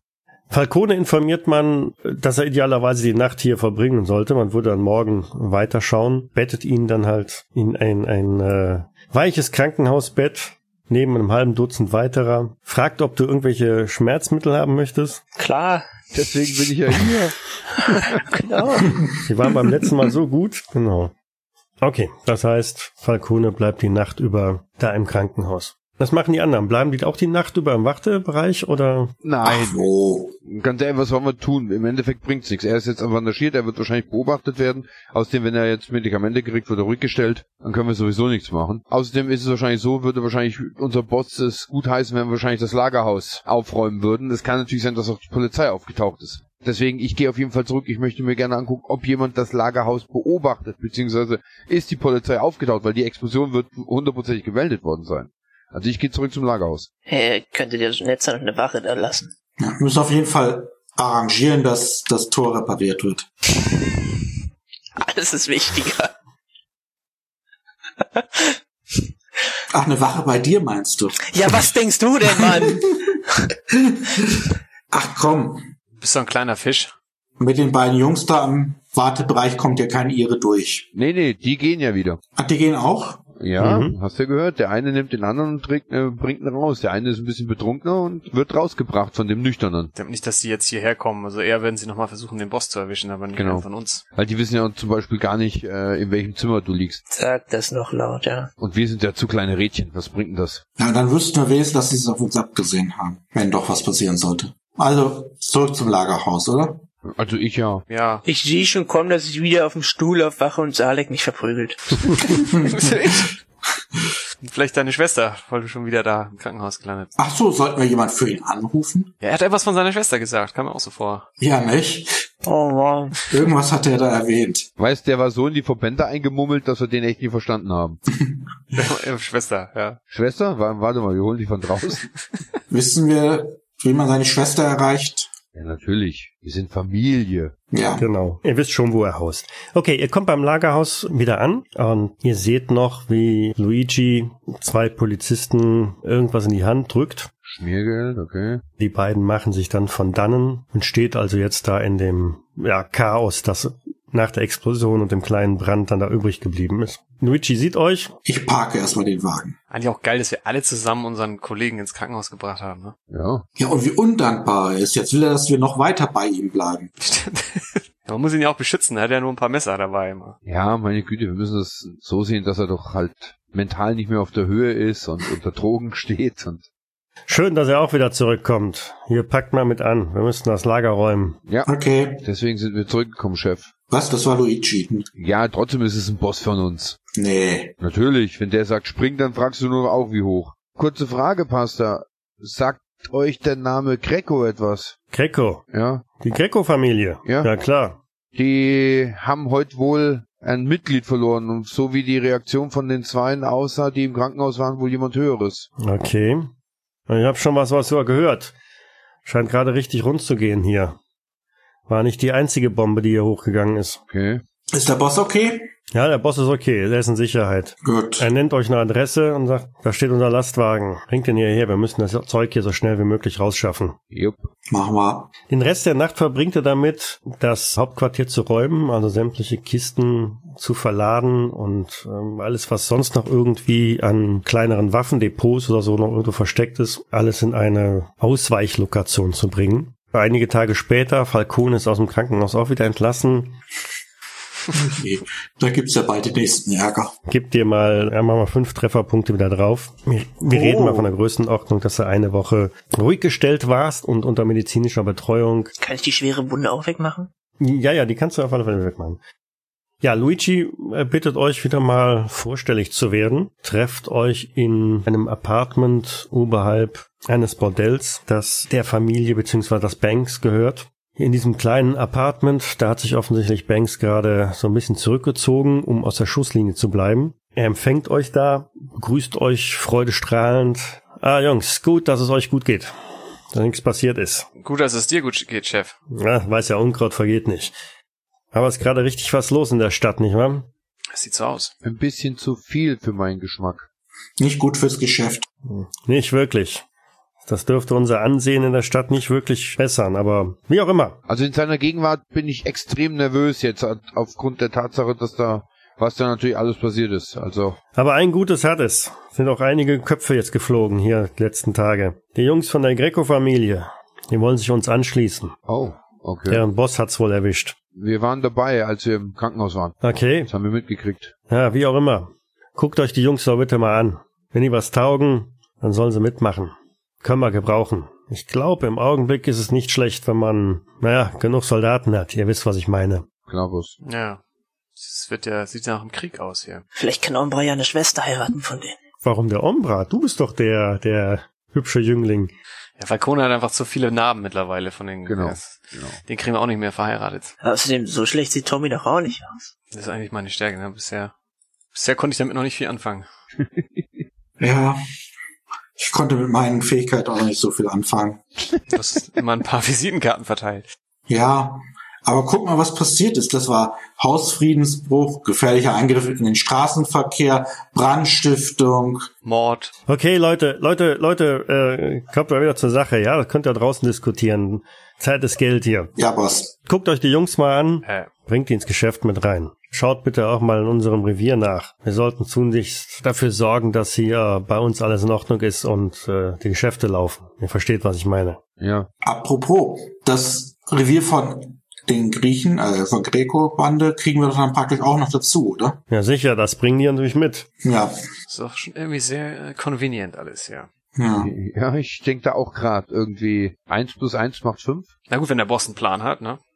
Falcone informiert man, dass er idealerweise die Nacht hier verbringen sollte. Man würde dann morgen weiterschauen, bettet ihn dann halt in ein, ein äh, weiches Krankenhausbett neben einem halben Dutzend weiterer, fragt, ob du irgendwelche Schmerzmittel haben möchtest. Klar, Deswegen bin ich ja hier. genau. Die waren beim letzten Mal so gut. Genau. Okay, das heißt, Falcone bleibt die Nacht über da im Krankenhaus. Was machen die anderen? Bleiben die auch die Nacht über im Wartebereich oder? Nein. Ach, oh. Ganz ehrlich, was sollen wir tun? Im Endeffekt bringt's nichts. Er ist jetzt abandaschiert, er wird wahrscheinlich beobachtet werden. Außerdem, wenn er jetzt Medikamente kriegt, wird er rückgestellt. Dann können wir sowieso nichts machen. Außerdem ist es wahrscheinlich so, würde wahrscheinlich unser Boss es gut heißen, wenn wir wahrscheinlich das Lagerhaus aufräumen würden. Es kann natürlich sein, dass auch die Polizei aufgetaucht ist. Deswegen, ich gehe auf jeden Fall zurück. Ich möchte mir gerne angucken, ob jemand das Lagerhaus beobachtet, beziehungsweise ist die Polizei aufgetaucht, weil die Explosion wird hundertprozentig gemeldet worden sein. Also ich gehe zurück zum Lagerhaus. Hey, könntet ihr so nett sein und eine Wache da lassen? Ja, wir müssen auf jeden Fall arrangieren, dass das Tor repariert wird. Alles ist wichtiger. Ach, eine Wache bei dir meinst du? Ja, was denkst du denn, Mann? Ach komm, Du bist doch ein kleiner Fisch. mit den beiden Jungs da im Wartebereich kommt ja kein Ire durch. Nee, nee, die gehen ja wieder. Ach, die gehen auch? Ja, Mhm. hast du gehört? Der eine nimmt den anderen und trägt, äh, bringt ihn raus. Der eine ist ein bisschen betrunkener und wird rausgebracht von dem Nüchternen. Ich denke nicht, dass sie jetzt hierher kommen. Also eher werden sie nochmal versuchen, den Boss zu erwischen, aber nicht Genau. einen von uns. Weil die wissen ja zum Beispiel gar nicht, äh, in welchem Zimmer du liegst. Sag das noch laut, ja. Und wir sind ja zu kleine Rädchen. Was bringt denn das? Ja, dann wüssten wir wenigstens, dass sie es auf uns abgesehen haben, wenn doch was passieren sollte. Also, zurück zum Lagerhaus, oder? Also ich ja. Ja. Ich sehe schon kommen, dass ich wieder auf dem Stuhl aufwache und Salek mich verprügelt. Und Vielleicht deine Schwester, weil du schon wieder da im Krankenhaus gelandet bist. Ach so, sollten wir jemand für ihn anrufen? Ja, er hat etwas von seiner Schwester gesagt, kam mir auch so vor. Ja, nicht? Oh wow. Irgendwas hat er da erwähnt. Weißt, der war so in die Verbände eingemummelt, dass wir den echt nicht verstanden haben. Ihre Schwester, ja. Schwester, wa- warte mal, wir holen die von draußen. Wissen wir, wie man seine Schwester erreicht? Ja, natürlich. Wir sind Familie. Ja. Genau. Ihr wisst schon, wo er haust. Okay, ihr kommt beim Lagerhaus wieder an und ihr seht noch, wie Luigi zwei Polizisten irgendwas in die Hand drückt. Schmiergeld, okay. Die beiden machen sich dann von dannen und steht also jetzt da in dem ja, Chaos, das nach der Explosion und dem kleinen Brand dann da übrig geblieben ist. Luigi sieht euch. Ich parke erstmal den Wagen. Eigentlich auch geil, dass wir alle zusammen unseren Kollegen ins Krankenhaus gebracht haben, ne? Ja. Ja, und wie undankbar er ist. Jetzt will er, dass wir noch weiter bei ihm bleiben. Ja, Man muss ihn ja auch beschützen, er hat ja nur ein paar Messer dabei immer. Ja, meine Güte, wir müssen das so sehen, dass er doch halt mental nicht mehr auf der Höhe ist und unter Drogen steht und Schön, dass er auch wieder zurückkommt. Hier packt mal mit an. Wir müssen das Lager räumen. ja. Okay. Deswegen sind wir zurückgekommen, Chef. Was? Das war Luigi. Hm. Ja, trotzdem ist es ein Boss von uns. Nee. Natürlich, wenn der sagt spring, dann fragst du nur auch wie hoch. Kurze Frage, Pastor. Sagt euch der Name Greco etwas? Greco. Ja. Die Greco-Familie. Ja. Ja, klar. Die haben heute wohl ein Mitglied verloren und so wie die Reaktion von den Zweien aussah, die im Krankenhaus waren, wohl jemand Höheres. Okay. Ich habe schon was, was über gehört. Scheint gerade richtig rund zu gehen hier. War nicht die einzige Bombe, die hier hochgegangen ist. Okay. Ist der Boss okay? Ja, der Boss ist okay. Er ist in Sicherheit. Gut. Er nennt euch eine Adresse und sagt, da steht unser Lastwagen. Bringt den hierher. Wir müssen das Zeug hier so schnell wie möglich rausschaffen. Jupp. Machen wir. Den Rest der Nacht verbringt er damit, das Hauptquartier zu räumen, also sämtliche Kisten zu verladen und ähm, alles, was sonst noch irgendwie an kleineren Waffendepots oder so noch irgendwo versteckt ist, alles in eine Ausweichlokation zu bringen. Einige Tage später, Falcone ist aus dem Krankenhaus auch wieder entlassen, Okay. Da gibt's ja bald den nächsten Ärger. gibt dir mal, ja, mach mal fünf Trefferpunkte wieder drauf. Wir, wir Oh. reden mal von der Größenordnung, dass du eine Woche ruhig gestellt warst und unter medizinischer Betreuung Kann ich die schwere Wunde auch wegmachen? Ja, ja, die kannst du auf alle Fälle wegmachen. Ja, Luigi äh, bittet euch wieder mal vorstellig zu werden. Trefft euch in einem Apartment oberhalb eines Bordells, das der Familie bzw. das Banks gehört. In diesem kleinen Apartment, da hat sich offensichtlich Banks gerade so ein bisschen zurückgezogen, um aus der Schusslinie zu bleiben. Er empfängt euch da, begrüßt euch freudestrahlend. Ah, Jungs, gut, dass es euch gut geht. Dass nichts passiert ist. Gut, dass es dir gut geht, Chef. Ja, weiß ja, Unkraut vergeht nicht. Aber es ist gerade richtig was los in der Stadt, nicht wahr? Das sieht so aus. Ein bisschen zu viel für meinen Geschmack. Nicht gut fürs Geschäft. Nicht wirklich. Das dürfte unser Ansehen in der Stadt nicht wirklich bessern, aber wie auch immer. Also in seiner Gegenwart bin ich extrem nervös jetzt hat- aufgrund der Tatsache, dass da was da natürlich alles passiert ist. Also Aber ein Gutes hat es. Sind auch einige Köpfe jetzt geflogen hier die letzten Tage. Die Jungs von der Greco-Familie, die wollen sich uns anschließen. oh, okay. Deren Boss hat's wohl erwischt. Wir waren dabei, als wir im Krankenhaus waren. Okay, Das haben wir mitgekriegt. ja, wie auch immer. Guckt euch die Jungs doch bitte mal an. Wenn die was taugen, dann sollen sie mitmachen. Können wir gebrauchen. Ich glaube, im Augenblick ist es nicht schlecht, wenn man, naja, genug Soldaten hat. Ihr wisst, was ich meine. Klavus. Ja. Es wird ja, sieht nach einem Krieg aus hier. Vielleicht kann Ombra ja eine Schwester heiraten von denen. Warum der Ombra? Du bist doch der, der hübsche Jüngling. Ja, Falcone hat einfach zu viele Narben mittlerweile von den, Genau. Das, Genau. den kriegen wir auch nicht mehr verheiratet. Außerdem, so schlecht sieht Tommy doch auch nicht aus. Das ist eigentlich meine Stärke, ne? Bisher, bisher konnte ich damit noch nicht viel anfangen. Ja. Ich konnte mit meinen Fähigkeiten auch noch nicht so viel anfangen. Du hast immer ein paar Visitenkarten verteilt. Ja. Aber guck mal, was passiert ist. Das war Hausfriedensbruch, gefährlicher Eingriff in den Straßenverkehr, Brandstiftung. Mord. Okay, Leute, Leute, Leute, äh, kommt mal wieder zur Sache, ja? Das könnt ihr draußen diskutieren. Zeit ist Geld hier. Ja, Boss. Guckt euch die Jungs mal an. Äh, Bringt die ins Geschäft mit rein. Schaut bitte auch mal in unserem Revier nach. Wir sollten tunlichst dafür sorgen, dass hier äh, bei uns alles in Ordnung ist und äh, die Geschäfte laufen. Ihr versteht, was ich meine. Ja. Apropos, das Revier von den Griechen, äh, von Greco-Bande, kriegen wir doch dann praktisch auch noch dazu, oder? Ja sicher, das bringen die natürlich mit. Ja. ist doch schon irgendwie sehr äh, convenient alles, ja. Ja. Ja, ich denke da auch gerade irgendwie eins plus eins macht fünf. Na gut, wenn der Boss einen Plan hat, ne?